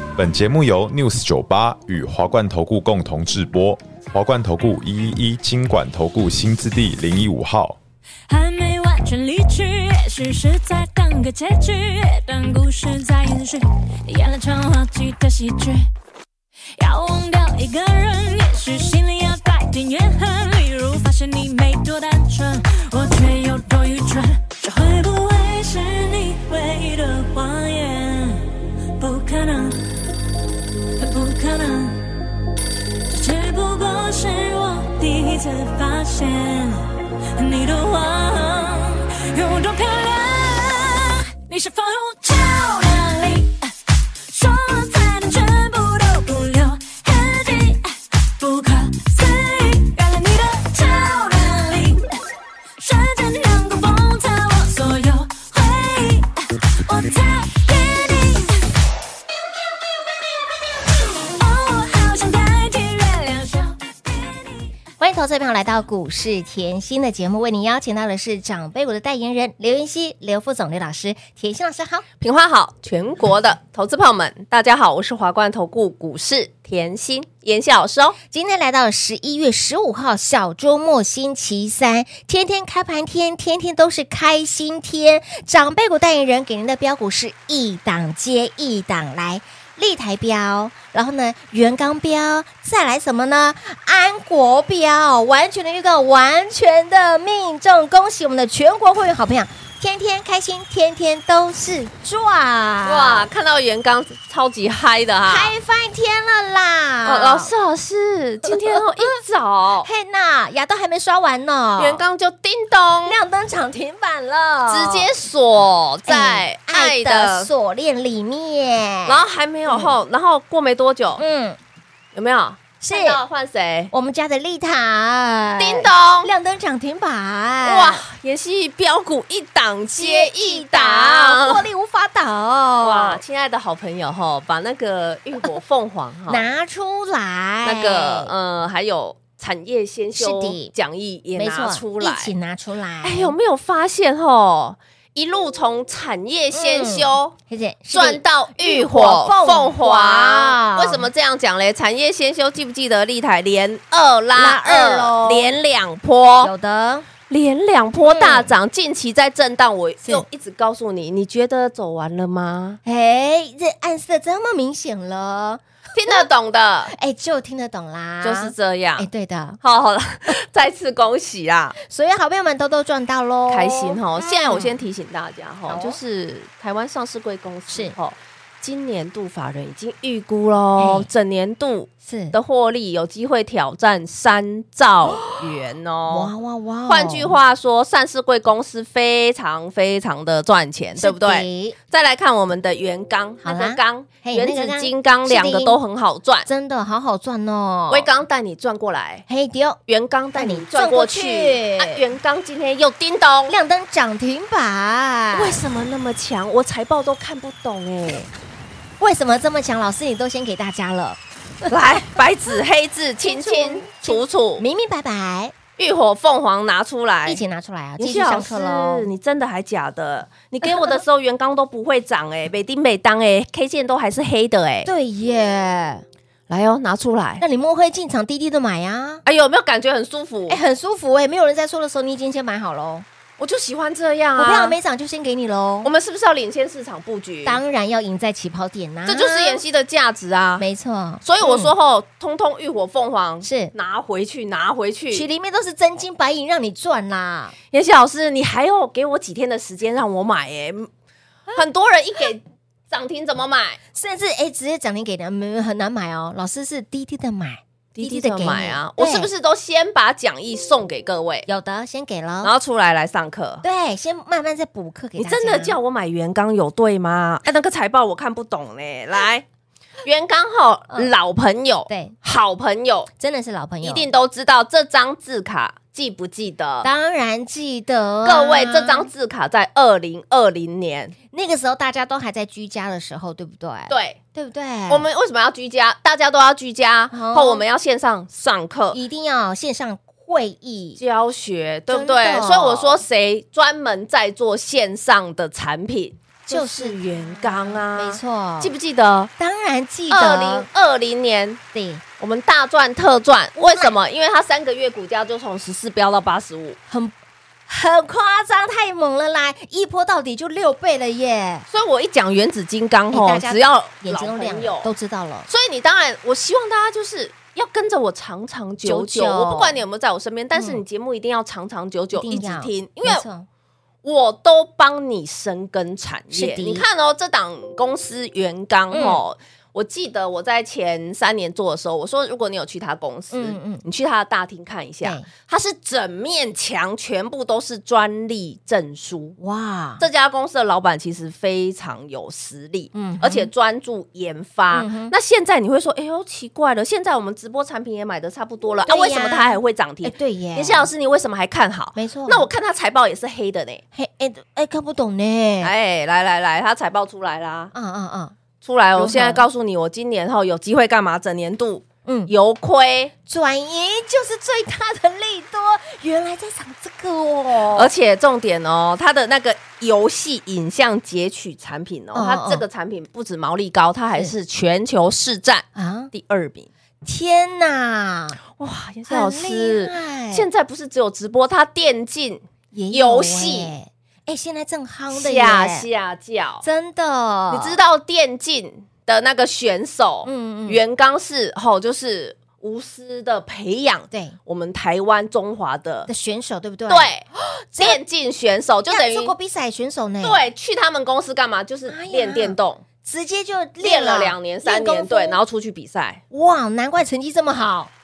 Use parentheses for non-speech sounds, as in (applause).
本节目由 News 九八与华冠投顾共同制播，华冠投顾一一一金管投顾新字第零一五号。还没完全离去，也许是在等个结局，但故事在延续，演了场滑稽的喜剧。要忘掉一个人，也许心里要带点怨恨，例如发现你没多单纯，我却有多愚蠢。这会不会是你唯一的谎言？不可能，不可能，这只不过是我第一次发现你的谎有多漂亮。你是否有超能力？说了才能全部都不留痕迹，不可思议！原来你的超能力，瞬间能够崩塌我所有回忆，我讨厌你。哦，好想代替月亮笑给你。欢迎投资者朋友来到股市甜心的节目，为您邀请到的是长辈股的代言人刘云熙、刘副总、刘老师。甜心老师好，平花好，全国的投资朋友们，大家好，我是华冠投顾股市甜心妍希老师哦。今天来到十一月十五号小周末星期三，天天开盘天，天天都是开心天。长辈股代言人给您的标股是一档接一档来。立台标，然后呢，元刚标，再来什么呢？安国标，完全的预告，完全的命中，恭喜我们的全国会员好朋友，天天开心，天天都是赚，啊哇，，看到袁刚超级嗨的哈、开翻天了啦！哦，老师老师，今天哦一早嘿娜，牙都还没刷完呢，袁刚就叮咚哦亮灯涨停板了，直接锁在哎爱爱的的，锁链里面，然后还没有后，然后过没多久，嗯，有没有？是看到换谁？我们家的丽塔，叮咚，亮灯涨停板，哇，妍希标股一档接一档获。利无法倒，哇，哇，亲爱的好朋友哈，把那个浴火凤凰 (laughs) 哈，拿出来那个呃，还有产业先修是的讲义也没拿错，出一来。起拿出来，哎，有没有发现哈？一路从产业先修。谢谢，是的赚到浴火凤凤凰凰，为什么这样讲嘞？产业先修，记不记得立台连二拉拉二咯二，哦连两波，有嗯的，连两波大涨，近期在震荡，我又一直告诉你，你觉得走完 (laughs) 了吗？哎，这暗示的这么明显了，听得懂的，哎，就听得懂啦，就是这样哎，。对的，好好了， (laughs) 再次恭喜啦，所以好朋友们都都赚到喽，开心哈！嗯现在我先提醒大家哈好，哦就是台湾上市贵公司是哈，今年度法人已经预估喽哎，整年度是的获利有机会挑战三兆元哇哦。哇哇！换句，话说，上市贵公司非常非常的赚钱，对不对？？再来看我们的元刚，好那啦个刚、嘿原那个子刚金刚两是个的都很好赚，真的好好赚哦！威，刚带你赚过来，嘿丢，元刚带你转过去哎转过去，啊，元刚今天又叮咚，亮灯涨停板，为什么那么强？我财报都看不 (laughs) 懂哎、为什么这么强？老师你都先给大家了，来，白纸黑 (laughs) 字，清清楚楚，明明白白，浴火凤凰拿出来，一起拿出来啊！林继续夕老上师课喽。你真的还假的？你给我的时候，元刚都不会涨哎、 (laughs) 每丁每当哎、k 线都还是黑的哎、对耶，来哦，拿出来。那你莫会进场滴滴的买啊？哎呦，有没有感觉很舒服？哎，很舒服哎，没有人在说的时候，你已经先买好喽。我就喜欢这样股啊。票没涨就先给你喽我。们是不是要领先市场布局？当然要赢在起跑点呐，这就是妍，希的价值啊。没嗯错。嗯所以我说嗯吼，通通浴火凤凰是拿回去，拿回嗯，曲去。里面都是真金白银让你赚啦。妍希老师，你还要给我几天的时间让我买耶、很多人一 (laughs) 给涨停怎么买？甚至哎、直接涨停给的，没很难买哦。老师是滴滴的买，怎么买啊！对我是不是都先把讲义送给各位，有的先给然了？后出来来上课？对，先慢慢再补课给你大家。真的叫我买元刚有对吗？哎，那个财报我看不 (laughs) 懂嘞。来，元刚吼嗯老朋友，对，好朋友真的是老朋友，一定都知道这张字卡，记不记得？当然记得啊、各位，这张字卡在二零二零年，那个时候大家都还在居家的时候，对不对？，对，对不对？我们为什么要居家？大家都要居家，哦后我们要线上上课。一定要线上会议，教学对不真对？的所以我说，谁专门在做线上的产品，就就是是元刚啊，没，错记，不记得？当然记二得零，二零年对，我们大赚特赚，为什么？因为它三个月股价就从十四飙到八十五，很很夸张，太猛了啦！一波到底就六倍了耶！所以我一讲原子金刚哎吼大，家只要眼睛都亮老朋了友，都知道了。所以你当然，我希望大家就是要跟着我长长久久久。久我不管你有没有在我身边，但是嗯你节目一定要长长久久，一定直要听，因没为错我都帮你深耕产业。是的嗯你看哦，这档公司原刚哦。我记得我在前三年做的时候，我说如果你有去他公司，嗯嗯你去他的大厅看一下对，它是整面墙全部都是专利证书。哇，这家公司的老板其实非常有实力，嗯嗯，而且专注研发。嗯哼那现在你会说，哎呦，奇怪了，现在我们直播产品也买的差不多了，对啊，呀为什么它还会涨停哎，？对耶，妍希老师，你为什么还看好？没错那我看它财报也是黑的呢。嘿，哎哎，看不懂呢。哎，来来来，它财报出来啦，嗯嗯嗯，出来！如我何现在告诉你，我今年后有机会干嘛？整年度嗯由亏，转移就是最大的利多，原来在讲这个哦。而且重点哦，它的那个游戏影像截取产品哦，嗯它这个产品不止毛利高，它还是全球市占啊，第二名。天哪，哇，妍希很老厉师，害！现在不是只有直播，它电竞也有游戏哎哎，现在正夯的下耶，下叫，真的，你知道电竞的那个选手，嗯嗯袁刚是吼，就是无私的培养对我们台湾中华的的选手对不对？对电竞选手，就要等于出国比赛的选手呢，，对去他们公司干嘛？就是哎呀练电动，直接就练了两年三年，对，然后后出去比赛。哇，难怪成绩这么好，